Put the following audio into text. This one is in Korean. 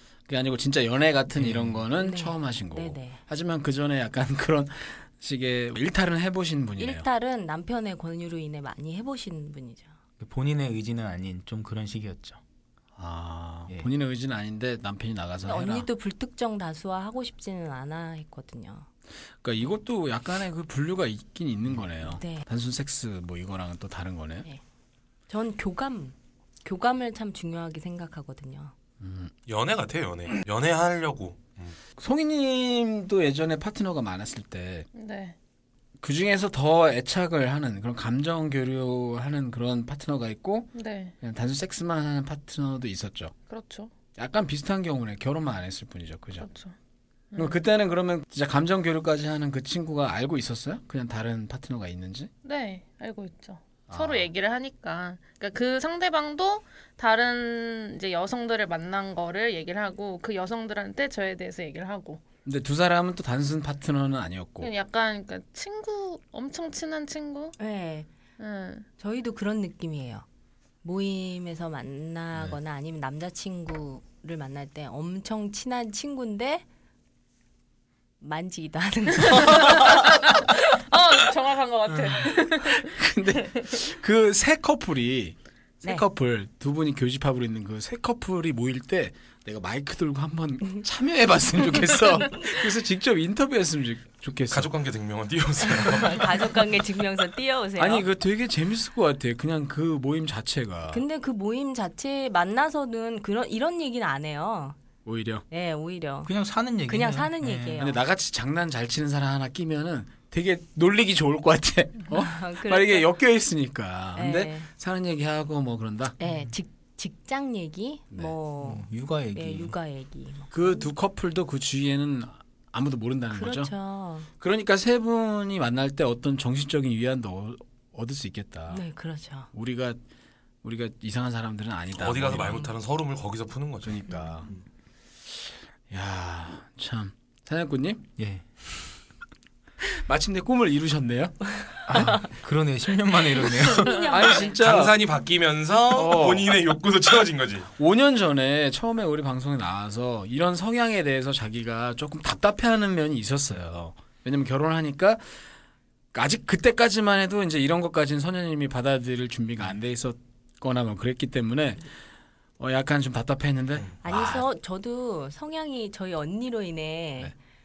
그게 아니고 진짜 연애 같은 네. 이런 거는 네. 처음 하신 거고 네네. 하지만 그 전에 약간 그런 식의 일탈은 해보신 분이네요. 일탈은 남편의 권유로 인해 많이 해보신 분이죠. 그- 본인의 의지는 아닌 좀 그런 식이었죠. 아 예. 본인의 의지는 아닌데 남편이 나가서 해라. 언니도 불특정 다수화 하고 싶지는 않아 했거든요. 그러니까 이것도 약간의 그 분류가 있긴 음. 있는 거네요. 네. 단순 섹스 뭐 이거랑은 또 다른 거네. 전 교감, 교감을 참 중요하게 생각하거든요. 연애 같아요 연애. 연애하려고. 음. 송이님도 예전에 파트너가 많았을 때 네. 그 중에서 더 애착을 하는 그런 감정 교류하는 그런 파트너가 있고 네. 그냥 단순 섹스만 하는 파트너도 있었죠. 그렇죠. 약간 비슷한 경우는 결혼만 안 했을 뿐이죠, 그죠? 그렇죠. 그럼 그때는 그러면 진짜 감정 교류까지 하는 그 친구가 알고 있었어요? 그냥 다른 파트너가 있는지? 네, 알고 있죠. 아. 서로 얘기를 하니까. 그러니까 그 상대방도 다른 이제 여성들을 만난 거를 얘기를 하고 그 여성들한테 저에 대해서 얘기를 하고. 근데 두 사람은 또 단순 파트너는 아니었고 그냥 약간 그러니까 친구 엄청 친한 친구. 네, 응. 저희도 그런 느낌이에요. 모임에서 네. 만나거나 아니면 남자친구를 만날 때 엄청 친한 친구인데 만지기도 하는 거. 아. 어, 정확한 것 같아. 그 세 커플이 세 네. 커플 두 분이 교집합으로 있는 그 세 커플이 모일 때 내가 마이크 들고 한번 참여해봤으면 좋겠어. 그래서 직접 인터뷰했으면 좋- 좋겠어. 가족관계 증명은 띄우세요. 가족관계 증명서 띄어오세요. 아니 그 되게 재밌을 것 같아. 그냥 그 모임 자체가 근데 그 모임 자체 만나서는 그런 이런 얘기는 안 해요. 오히려. 네, 오히려 그냥 사는 얘기. 그냥 사는 네. 얘기예요. 근데 나같이 장난 잘 치는 사람 하나 끼면은 되게 놀리기 좋을 것 같아. 어? 그래서- 막 이게 엮여 있으니까. 근데 네. 사는 얘기하고 뭐 그런다. 네, 직 직장 얘기, 네. 음. 뭐 어, 육아 얘기. 네, 육아 얘기. 뭐. 그 두 커플도 그 주위에는 아무도 모른다는 그렇죠. 음, 거죠. 그러니까 세 분이 만날 때 어떤 정신적인 위안도 얻- 얻을 수 있겠다. 네, 그렇죠. 우리가 우리가 이상한 사람들은 아니다. 어디 가서 뭐 말 이런 못하는 음. 서름을 거기서 푸는 거죠. 거니까. 야, 참. 사냥꾼님 예. 마침내 꿈을 이루셨네요. 아, 그러네. 10년 만에 이러네요. 아니 진짜 장산이 바뀌면서 어. 본인의 욕구도 채워진 거지. 5년 전에 처음에 우리 방송에 나와서 이런 성향에 대해서 자기가 조금 답답해하는 면이 있었어요. 왜냐면 결혼하니까 아직 그때까지만 해도 이제 이런 것까지는 선녀님이 받아들일 준비가 안 돼 있었거나 뭐 그랬기 때문에 어 약간 좀 답답했는데 아니서 저도 성향이 저희 언니로 인해 네.